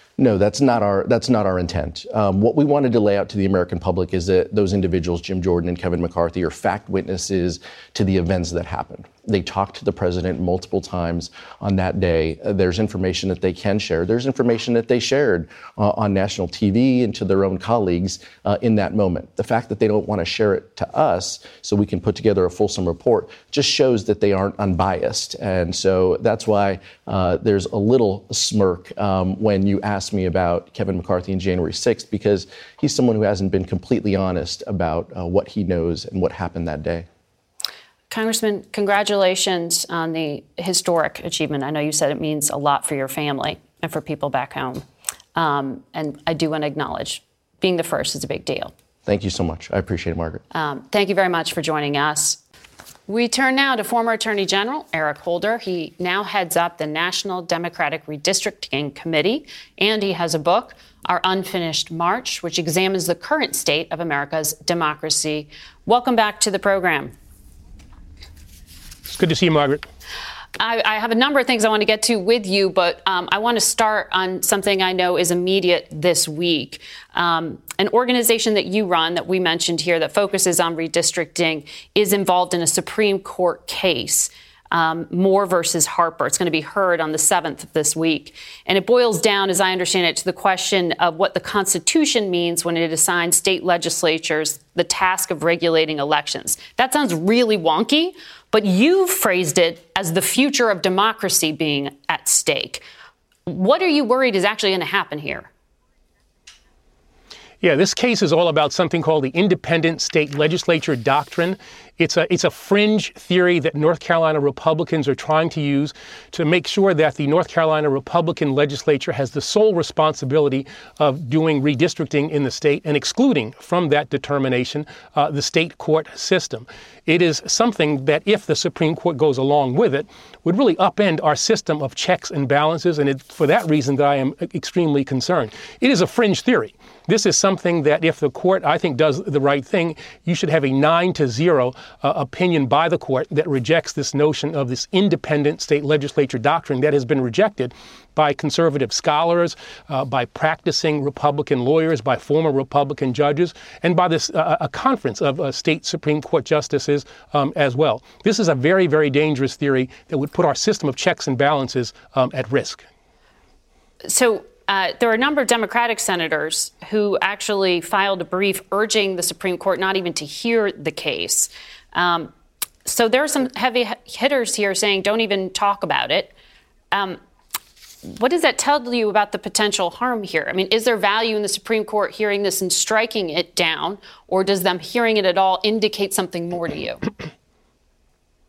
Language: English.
No, that's not our that's not our intent. Um, what we wanted to lay out to the American public is that those individuals, Jim Jordan and Kevin McCarthy, are fact witnesses to the events that happened. They talked to the president multiple times on that day. Uh, there's information that they can share. There's information that they shared uh, on national TV and to their own colleagues uh, in that moment. The fact that they don't want to share it to us so we can put together a fulsome report just shows that they aren't unbiased. And so that's why uh, there's a little smirk um, when you ask me about Kevin McCarthy and January 6th, because he's someone who hasn't been completely honest about uh, what he knows and what happened that day. Congressman, congratulations on the historic achievement. I know you said it means a lot for your family and for people back home. Um, and I do want to acknowledge being the first is a big deal. Thank you so much. I appreciate it, Margaret. Um, thank you very much for joining us. We turn now to former Attorney General Eric Holder. He now heads up the National Democratic Redistricting Committee, and he has a book, Our Unfinished March, which examines the current state of America's democracy. Welcome back to the program. It's good to see you, Margaret. I, I, have a number of things I want to get to with you, but um, I want to start on something I know is immediate this week. Um, an organization that you run, that we mentioned here, that focuses on redistricting, is involved in a Supreme Court case. Um, Moore versus Harper. It's going to be heard on the 7th of this week. And it boils down, as I understand it, to the question of what the Constitution means when it assigns state legislatures the task of regulating elections. That sounds really wonky, but you phrased it as the future of democracy being at stake. What are you worried is actually going to happen here? Yeah, this case is all about something called the independent state legislature doctrine. It's a, it's a fringe theory that North Carolina Republicans are trying to use to make sure that the North Carolina Republican legislature has the sole responsibility of doing redistricting in the state and excluding from that determination uh, the state court system. It is something that, if the Supreme Court goes along with it, would really upend our system of checks and balances. And for that reason that I am extremely concerned. It is a fringe theory. This is something that, if the court, I think, does the right thing, you should have a nine to zero uh, opinion by the court that rejects this notion of this independent state legislature doctrine that has been rejected by conservative scholars, uh, by practicing Republican lawyers, by former Republican judges, and by this uh, a conference of uh, state Supreme Court justices um, as well. This is a very, very dangerous theory that would put our system of checks and balances um, at risk. So, uh, there are a number of Democratic senators who actually filed a brief urging the Supreme Court not even to hear the case. Um, so there are some heavy hitters here saying don't even talk about it. Um, what does that tell you about the potential harm here? I mean, is there value in the Supreme Court hearing this and striking it down, or does them hearing it at all indicate something more to you?